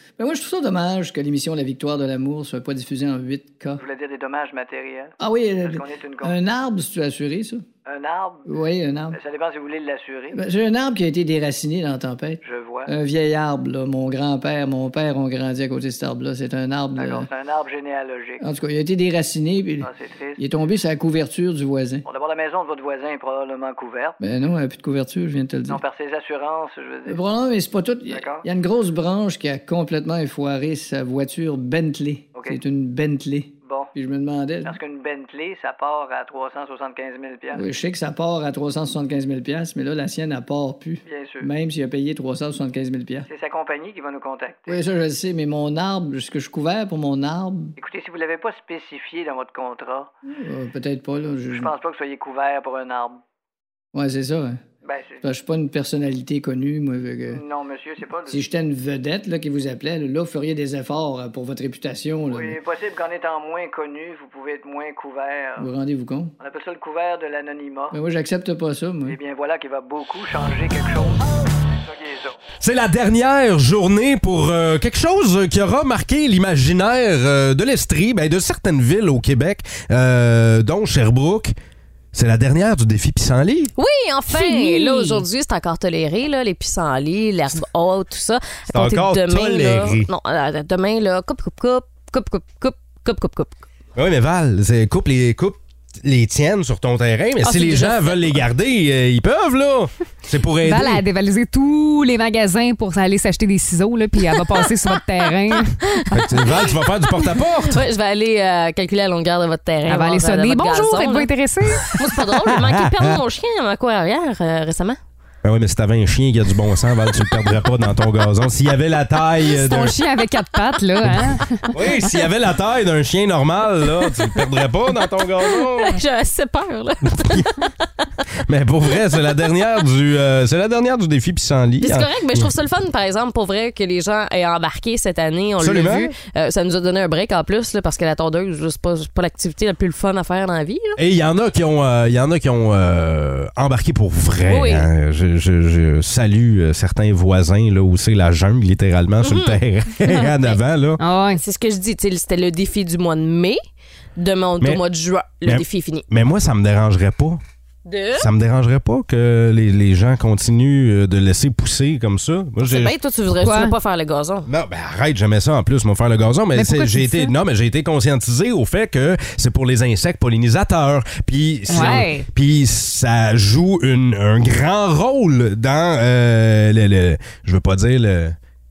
Mais moi, je trouve ça dommage que l'émission La victoire de l'amour soit pas diffusée en 8K. Je voulais dire des dommages matériels. Ah oui, euh, Parce qu'on est une con. un arbre, si tu as assuré ça. Un arbre? Oui, un arbre. Ben, Ça dépend si vous voulez l'assurer. Ben, J'ai un arbre qui a été déraciné dans la tempête. Je vois. Un vieil arbre, là. Mon grand-père, mon père ont grandi à côté de cet arbre-là. C'est un arbre. D'accord, là. c'est un arbre généalogique. En tout cas, il a été déraciné, puis Ah, c'est triste. il est tombé sur la couverture du voisin. Bon, d'abord, la maison de votre voisin est probablement couverte. Ben non, il n'y a plus de couverture, je viens de te le dire. Non, par ses assurances, je veux Le dire. problème, mais c'est pas tout. Il y, a- D'accord. il y a une grosse branche qui a complètement effoiré sa voiture Bentley. OK. C'est une Bentley. Bon. Puis je me demandais. Parce qu'une Bentley, ça part à 375 000 Oui, euh, je sais que ça part à 375 000 mais là, la sienne, elle part plus. Bien sûr. Même s'il a payé 375 000 C'est sa compagnie qui va nous contacter. Oui, ça, je le sais, mais mon arbre, ce que je suis couvert pour mon arbre, Écoutez, si vous ne l'avez pas spécifié dans votre contrat, euh, peut-être pas, là. Je... je pense pas que vous soyez couvert pour un arbre. Ouais, c'est ça. hein. Ben, c'est- Parce que je suis pas une personnalité connue, moi. fait que- Non, monsieur, c'est pas... Si j'étais une vedette, là, qui vous appelait, là, vous feriez des efforts euh, pour votre réputation, là. Oui, il est possible qu'en étant moins connu, vous pouvez être moins couvert. Vous vous rendez-vous compte? On appelle ça le couvert de l'anonymat. Mais moi, j'accepte pas ça, moi. Eh bien, voilà qui va beaucoup changer quelque chose. C'est ça qui est ça. C'est la dernière journée pour euh, quelque chose qui aura marqué l'imaginaire euh, de l'Estrie, ben, de certaines villes au Québec, euh, dont Sherbrooke. C'est la dernière du défi Pissenlit. Oui, enfin! Fini. Là, aujourd'hui, c'est encore toléré, là, les pissenlits, l'herbe haute, tout ça. C'est encore toléré. non, euh, demain, là, coupe, coupe, coupe, coupe, coupe, coupe, coupe, coupe, coupe. Ben Oui, mais Val, c'est coupe les coupes les tiennes sur ton terrain, mais Ah, si c'est les déjà gens fait. veulent les garder, euh, ils peuvent, là. C'est pour aider. Val a dévalisé tous les magasins pour aller s'acheter des ciseaux, là, puis elle va passer sur votre terrain. Fait que, Val, tu vas faire du porte-à-porte. Ouais, je vais aller euh, calculer la longueur de votre terrain. Elle va aller voir, euh, de sonner. votre Bonjour, gazon, êtes-vous là. intéressé? Moi, c'est pas drôle, j'ai manqué de perdre mon chien à ma cour arrière euh, récemment. Ben oui, mais si t'avais un chien qui a du bon sens, Val, tu le perdrais pas dans ton gazon. S'il y avait la taille euh, d'un Ton chien avec quatre pattes, là. Hein? Oui, s'il y avait la taille d'un chien normal, là, tu le perdrais pas dans ton gazon. J'ai assez peur, là. Mais pour vrai, c'est la dernière du euh, c'est la dernière du défi Pissenlit. Puis c'est correct, mais je trouve ça le fun, par exemple, pour vrai, que les gens aient embarqué cette année. On l'a Absolument. vu. Euh, ça nous a donné un break en plus, là, parce que la tondeuse, c'est pas, c'est pas l'activité la plus le fun à faire dans la vie. là. Et il y en a qui ont euh, il y en a qui ont euh, embarqué pour vrai. Oui. hein. Je, je- je salue euh, certains voisins là où c'est la jungle littéralement sur Mm. le terrain en avant là. Ah ouais. C'est ce que je dis. tu sais, C'était le défi du mois de mai. Demain, on est Mais- au mois de juin. Le mais- défi est fini. Mais moi ça me dérangerait pas. De... Ça me dérangerait pas que les, les gens continuent euh, de laisser pousser comme ça. Moi j'ai Ben, toi, tu voudrais, tu Quoi? veux pas faire le gazon. Non, ben arrête, j'aimais ça en plus, me faire le gazon, mais, Mais c'est- pourquoi tu j'ai dis été ça? non, mais j'ai été conscientisé au fait que c'est pour les insectes pollinisateurs, puis c'est- Ouais. puis ça joue une- un grand rôle dans euh, le, le- je veux pas dire le